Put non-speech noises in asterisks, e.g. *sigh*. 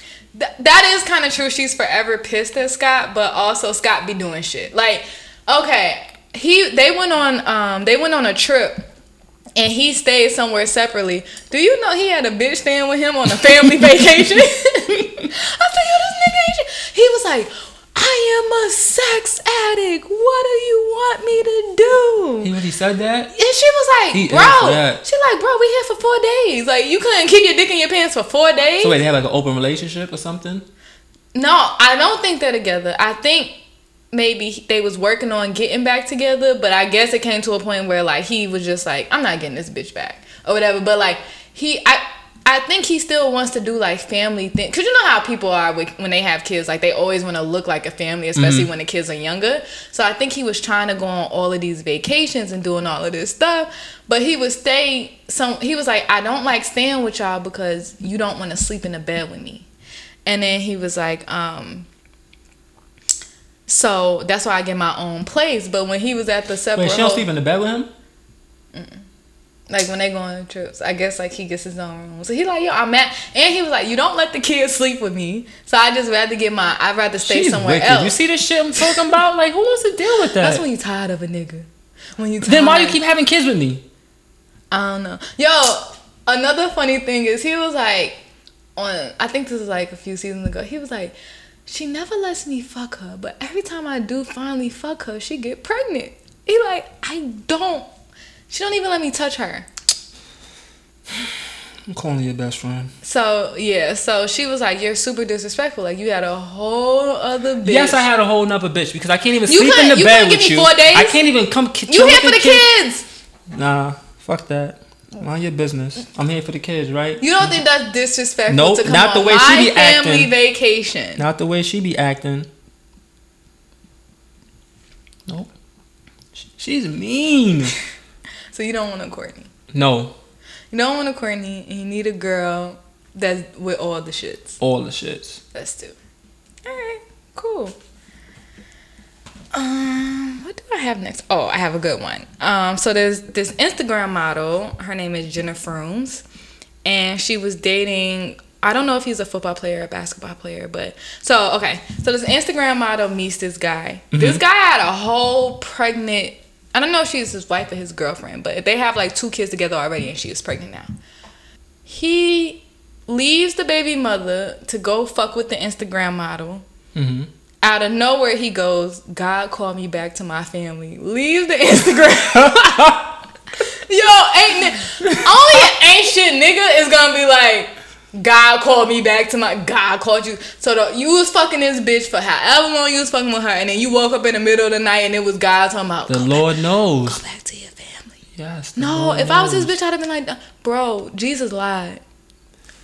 Th- that is kind of true. She's forever pissed at Scott, but also Scott be doing shit. Like, okay, he they went on um they went on a trip. And he stayed somewhere separately. Do you know he had a bitch staying with him on a family *laughs* vacation? *laughs* I said, yo, this nigga ain't shit." He was like, I am a sex addict. What do you want me to do? He really said that. And she was like, He is bro. that. She like, bro, we here for four days. Like, you couldn't keep your dick in your pants for four days. So wait, they had like an open relationship or something. no, I don't think they're together. I think maybe they was working on getting back together, but I guess it came to a point where like he was just like, I'm not getting this bitch back or whatever. But like he, I. I think he still wants to do like family thing, cause you know how people are with, when they have kids, like they always want to look like a family, especially when the kids are younger. So I think he was trying to go on all of these vacations and doing all of this stuff, but he would stay. Some he was like, I don't like staying with y'all because you don't want to sleep in the bed with me. And then he was like, um, so that's why I get my own place. But when he was at the separate, Wait, she don't ho- sleep in the bed with him. like when they go on trips, I guess like he gets his own room. So he like, yo, I'm at, and he was like, you don't let the kids sleep with me. So I just rather get my, I'd rather stay She's somewhere wicked. else. You see this shit I'm talking about? Like, who wants to deal with that? that's when you tired of a nigga. When you tired. then why do you keep having kids with me? I don't know. Yo, another funny thing is he was like on I think this is like a few seasons ago. He was like, She never lets me fuck her, but every time I do finally fuck her, she get pregnant. He like, I don't she don't even let me touch her. I'm calling your best friend. So yeah, so she was like, You're super disrespectful. Like you had a whole other bitch. Yes, I had a whole nother bitch because I can't even You sleep in couldn't- the you couldn't bed give with me you. four days? I can't even come. ki- chill You here with for the kid. kids. Nah, fuck that. Mind your business. I'm here for the kids, right? You don't think that's disrespectful Nope, to come not the on way she my be family acting. vacation? Not the way she be acting. Nope. Sh- She's mean. So you don't want to Courtney. no, You don't want a Courtney, and you need a girl that's with all the shits. all the shits. That's two. All right, cool. Um, what do I have next? Oh, I have a good one. Um, so there's this Instagram model. Her name is Jenna Frooms, and she was dating. I don't know if he's a football player or a basketball player, but so okay. So this Instagram model meets this guy. This guy had a whole pregnant. I don't know if she's his wife or his girlfriend, but they have like two kids together already, and she is pregnant now he leaves the baby mother to go fuck with the Instagram model. Mm-hmm. out of nowhere he goes, God called me back to my family. Leave the *laughs* Instagram. Yo, ain't ni- only an ancient nigga is gonna be like, God called me back to my God called you. So the, you was fucking this bitch for however long you was fucking with her, and then you woke up in the middle of the night and it was God talking about The Lord knows. back to your family. Yes. the No, Lord if I was knows. this bitch, I'd have been like, bro, Jesus lied.